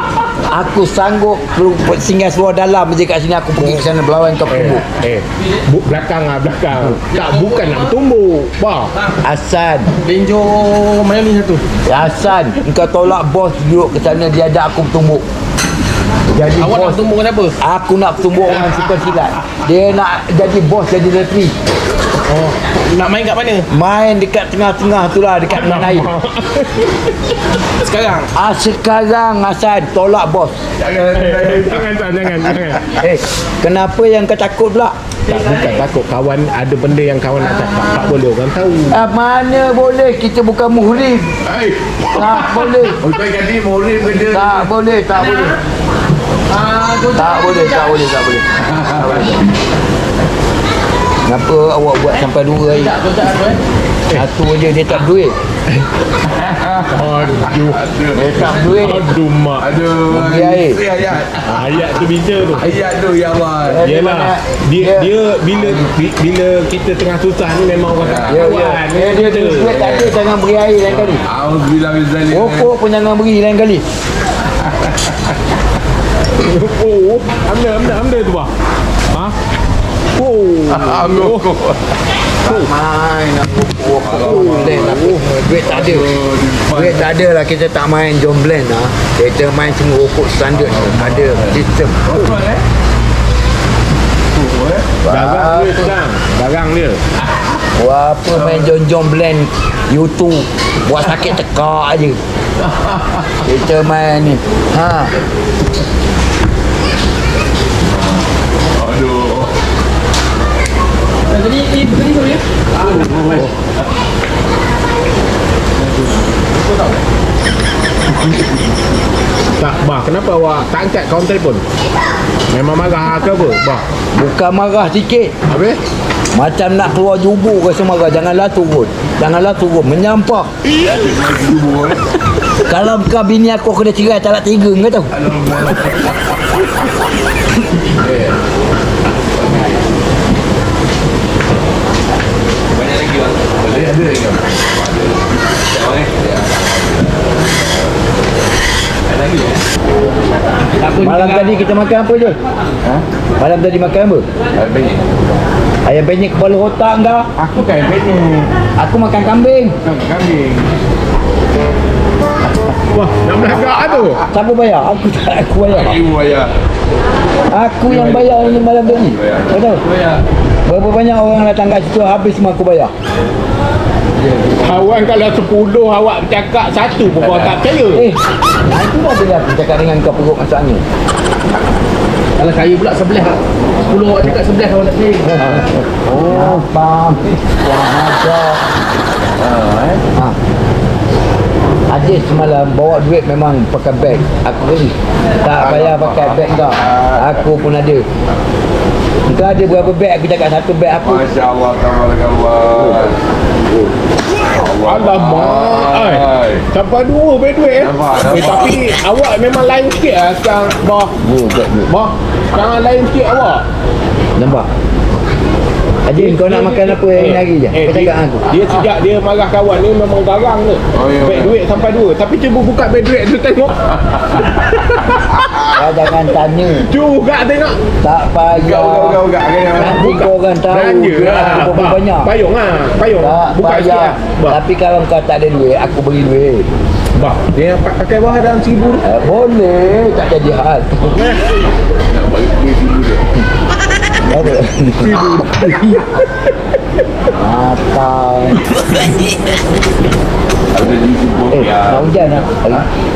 Aku sanggup singgah seluar dalam je kat sini aku pergi ke sana berlawan kau Eh, eh, bu, belakang ah belakang. Tak bukan nak tumbuk. Bah. Hasan, Benjo mana ni satu? Hasan, kau tolak bos duduk ke sana dia ada aku tumbuk. Jadi Awak nak bos tumbuk siapa? Aku nak tumbuk orang suka silat. Dia nak jadi bos jadi referee. Oh, nak main kat mana? Main dekat tengah-tengah tu lah dekat tengah air. Sekarang. Ah sekarang Hasan tolak bos. Jangan jangan, jangan. Eh, kenapa yang kau takut pula? Tak bukan takut kawan ada benda yang kawan nak cakap tak boleh orang tahu. Ah, mana boleh kita bukan muhrim. Hai. Tak boleh. Untuk jadi murid benda. Tak boleh, tak boleh. Ah, Tak boleh, tak boleh, tak boleh. Tak boleh. Kenapa awak buat sampai dua hari? tak tak eh? Satu je dia tak duit. Aduh. Dia tak duit. Aduh mak. Aduh. Bagi air. Eh, ayat. Ayat tu bisa tu. Ayat tu ya Allah. Yelah mana- dia dia bila bi- bila kita tengah susah ni memang orang tak Ya, ya. kawan. Eh, dia Kita. duit tak ada jangan beri air lain kali. Auzubillah min zalik. Rokok pun jangan beri lain kali. Oh, amda amda amda tu bah. Ha? Oh. Aduh. Main aku rokok blend aku. Duit tak ada. Duit tak ada lah kita tak main jom blend lah. Kita main semua rokok standard ada sistem. Dagang dia sedang. Dagang dia. Buat apa main jom-jom blend YouTube Buat sakit tekak je Kita main ni Ha Aduh. Tadi ni tadi tu ya. Tak, bah, kenapa awak tak angkat kawan telefon? Memang marah ke apa? Bah. Bukan marah sikit Habis? Macam nak keluar jubur rasa marah Janganlah turun Janganlah turun Menyampah. Kalau kau bini aku kena cerai Tak nak tiga kau tahu Ada lagi. Malam tadi kita makan apa je? Ha? Malam tadi makan apa? Habis. Ayam penyet kepala otak kau Aku kan penyet. Aku makan kambing Kambing. Wah, nak belagak tu. Siapa bayar? Aku tak aku bayar Ibu ayah. Aku yang bayar ini malam tadi Kau tahu? Berapa banyak orang datang kat situ Habis semua aku bayar Kawan kalau 10 awak cakap satu pun kau tak percaya. Eh, nah itu dah bila aku cakap dengan kau perut angin. Kalau saya pula sebelah 10 awak cakap sebelah kawan tak saya. Oh, faham. Yang ada. Ha. Aziz semalam bawa duit memang pakai beg. Aku beli. Tak payah pakai beg kau. Aku pun ada. Kau ada berapa beg? Aku cakap satu beg aku. Masya Allah, tabarakallah. Alamak ai. Sampai dua beg duit eh. Nampak, Eh, nampak. tapi awak memang lain sikit lah sekarang. Bah. Oh. Bah. Sekarang lain sikit awak. Nampak? Aziz kau nak makan apa hari lagi je? Eh, Kau cakap aku. dia sejak dia marah kawan ni memang garang tu. Oh, ya, beg ya. duit sampai dua. Tapi cuba buka beg duit tu tengok. Kau jangan tanya. Cuba buka tengok. Tak payah. Gak, gak, gak, gak. Nanti kau orang tahu Belanja duit lah. aku banyak. Payung lah. Payung. Tak buka payah. lah. Tapi kalau kau tak ada duit, aku beri duit. bah. Dia pa- pakai bawah dalam seribu tu. Eh, boleh, tak jadi hal. Nak bagi duit Eh, ya. Eh, lah.